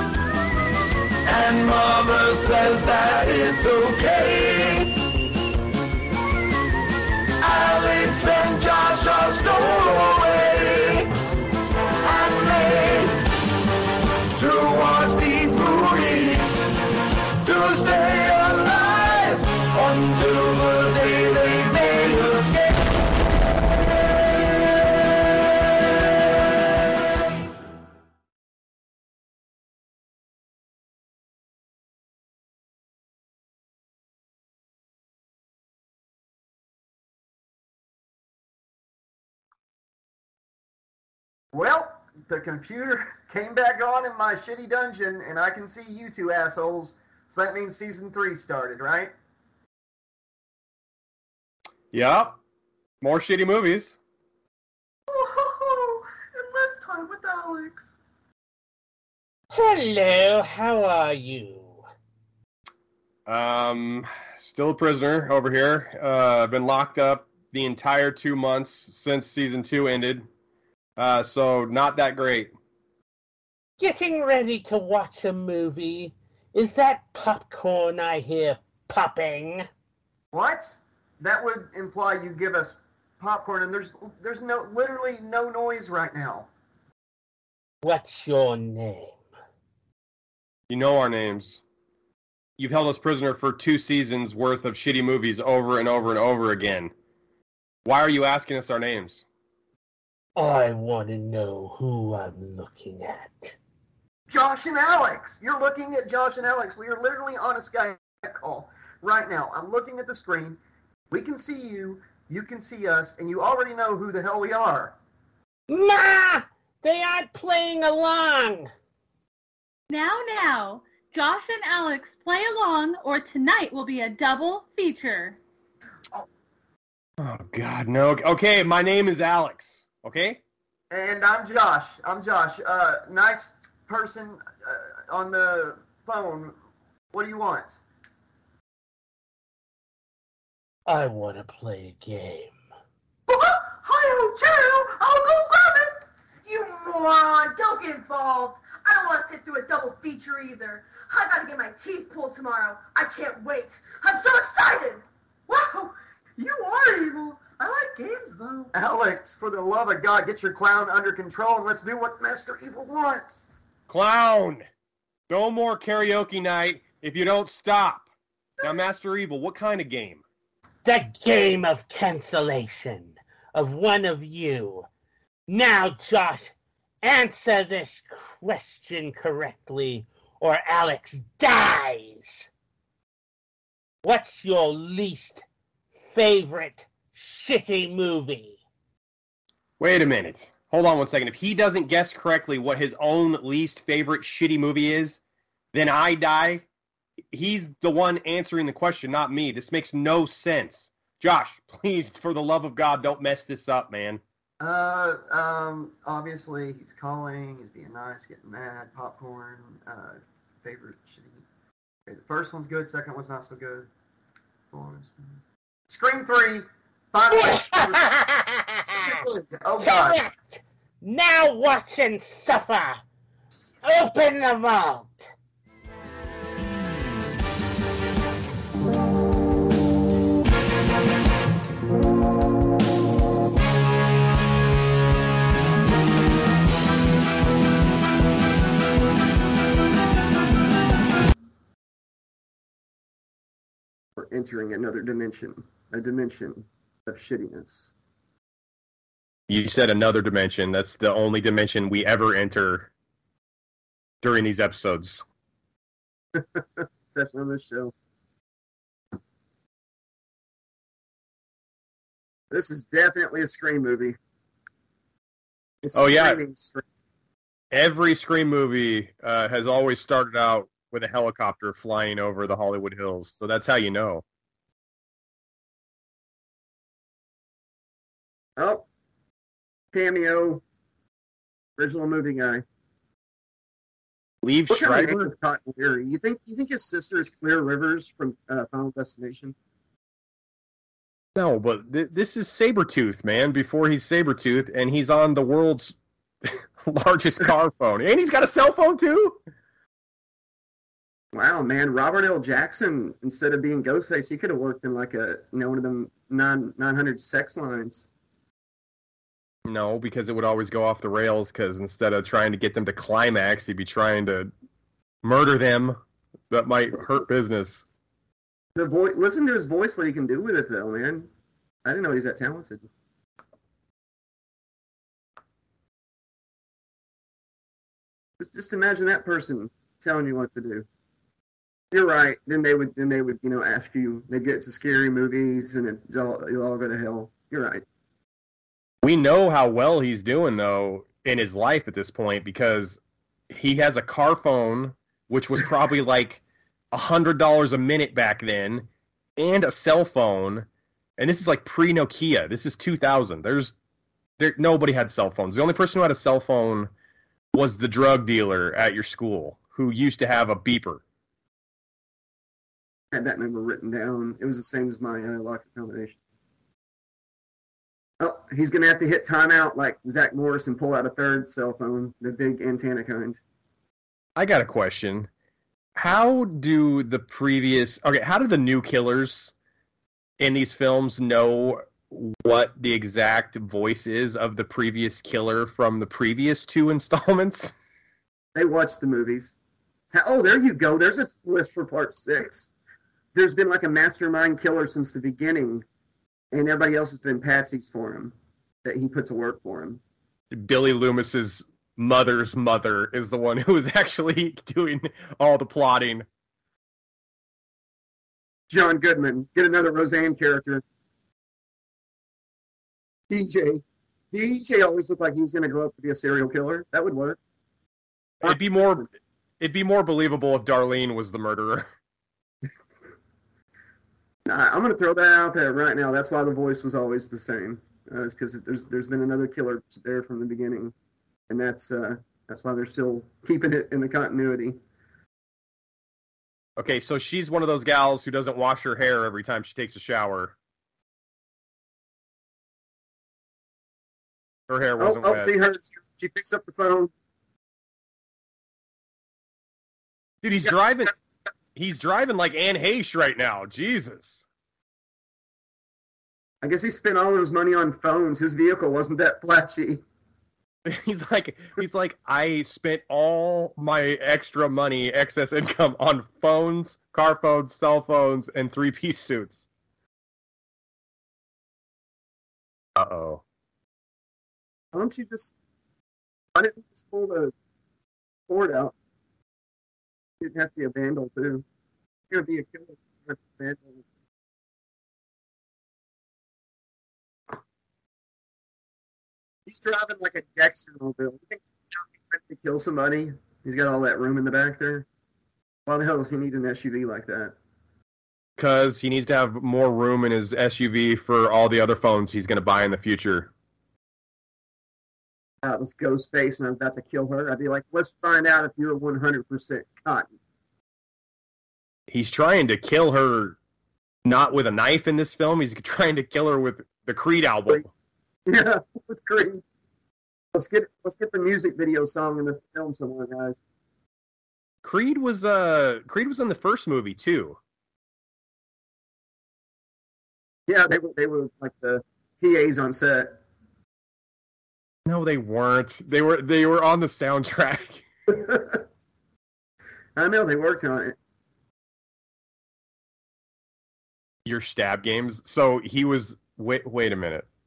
And Mother says that it's okay. Alex and Josh are stole the computer came back on in my shitty dungeon, and I can see you two assholes. So that means season three started, right? Yep. More shitty movies. Oh, and less time with Alex. Hello, how are you? Um, still a prisoner over here. Uh, I've been locked up the entire two months since season two ended. Uh, so not that great. Getting ready to watch a movie. Is that popcorn I hear popping? What? That would imply you give us popcorn, and there's there's no literally no noise right now. What's your name? You know our names. You've held us prisoner for two seasons worth of shitty movies over and over and over again. Why are you asking us our names? I want to know who I'm looking at. Josh and Alex. You're looking at Josh and Alex. We are literally on a Skype call right now. I'm looking at the screen. We can see you. You can see us, and you already know who the hell we are. Ma! They aren't playing along! Now, now, Josh and Alex play along, or tonight will be a double feature. Oh God, no. Okay, my name is Alex. Okay. And I'm Josh. I'm Josh. Uh, nice person uh, on the phone. What do you want? I want to play a game. Hi, Joe! I'll go grab it! You moron! Don't get involved! I don't want to sit through a double feature either. I gotta get my teeth pulled tomorrow. I can't wait. I'm so excited! Wow! You are evil. I like games though. Alex, for the love of God, get your clown under control and let's do what Master Evil wants. Clown. No more karaoke night if you don't stop. Now, Master Evil, what kind of game? The game of cancellation of one of you. Now, Josh, answer this question correctly, or Alex dies. What's your least favorite shitty movie? Wait a minute. Hold on one second. If he doesn't guess correctly what his own least favorite shitty movie is, then I die. He's the one answering the question, not me. This makes no sense. Josh, please, for the love of God, don't mess this up, man. Uh, um, obviously he's calling, he's being nice, getting mad, popcorn, uh, favorite shitty. Okay, the first one's good, second one's not so good. Scream 3, finally. Oh god. Correct. Now watch and suffer. Open the vault. We're entering another dimension, a dimension of shittiness. You said another dimension. That's the only dimension we ever enter during these episodes. Especially on this show. This is definitely a Scream movie. It's Oh, yeah. Scream. Every Scream movie uh, has always started out with a helicopter flying over the Hollywood Hills, so that's how you know. Oh, cameo, original movie guy. Liev What kind of Schreiber. Cotton Weary? You think you think his sister is Clear Rivers from uh, Final Destination? No, but th- this is Sabretooth, man, before he's Sabretooth, and he's on the world's largest car phone. And he's got a cell phone, too? Wow, man, Robert L. Jackson, instead of being Ghostface, he could have worked in like a you know one of them nine hundred sex lines. No, because it would always go off the rails, because instead of trying to get them to climax, he'd be trying to murder them. That might hurt business. The voice, listen to his voice, what he can do with it, though, man. I didn't know he's that talented. Just, just imagine that person telling you what to do. You're right. Then they would, then they would, you know, ask you. They get to scary movies, and it all, you all go to hell. You're right. We know how well he's doing though in his life at this point because he has a car phone, which was probably like a hundred dollars a minute back then, and a cell phone. And this is like pre Nokia. This is 2000. There's there nobody had cell phones. The only person who had a cell phone was the drug dealer at your school who used to have a beeper. had that number written down. It was the same as my locker combination. Oh, he's gonna have to hit timeout like Zach Morris and pull out a third cell phone, the big antenna kind. I got a question. How do the previous okay, how do the new killers in these films know what the exact voice is of the previous killer from the previous two installments? They watched the movies. Oh, there you go. There's a twist for part six. There's been like a mastermind killer since the beginning, and everybody else has been patsies for him that he put to work for him. Billy Loomis's mother's mother is the one who is actually doing all the plotting. John Goodman, get another Roseanne character. DJ. DJ always looked like he was going to grow up to be a serial killer. That would work. It'd be more it'd be more believable if Darlene was the murderer. I'm going to throw that out there right now. That's why the voice was always the same. Uh, it's because there's there's been another killer there from the beginning, and that's uh, that's why they're still keeping it in the continuity. Okay, so she's one of those gals who doesn't wash her hair every time she takes a shower. Her hair Oh, wasn't oh, wet. see her. She picks up the phone. Dude, he's Yeah, driving. He's driving like Anne Heche right now. Jesus. I guess he spent all of his money on phones. His vehicle wasn't that flashy. He's like, he's like, I spent all my extra money, excess income on phones, car phones, cell phones, and three piece suits. Uh oh. Why don't you just? Why didn't you just pull the Ford out? You'd have to be a vandal too. You're gonna be a killer. You're a vandal. He's driving like a Dexter mobile. You think he's trying to kill somebody? He's got all that room in the back there. Why the hell does he need an SUV like that? Because he needs to have more room in his SUV for all the other phones he's going to buy in the future. That was Ghostface, and I was about to kill her. I'd be like, let's find out if you're 100% cotton. He's trying to kill her not with a knife in this film. He's trying to kill her with the Creed album. Yeah, with Creed. Let's get let's get the music video song in the film somewhere, guys. Creed was uh Creed was in the first movie too. Yeah, they were they were like the PAs on set. No, they weren't. They were they were on the soundtrack. I know they worked on it. Your stab games. So he was wait wait a minute.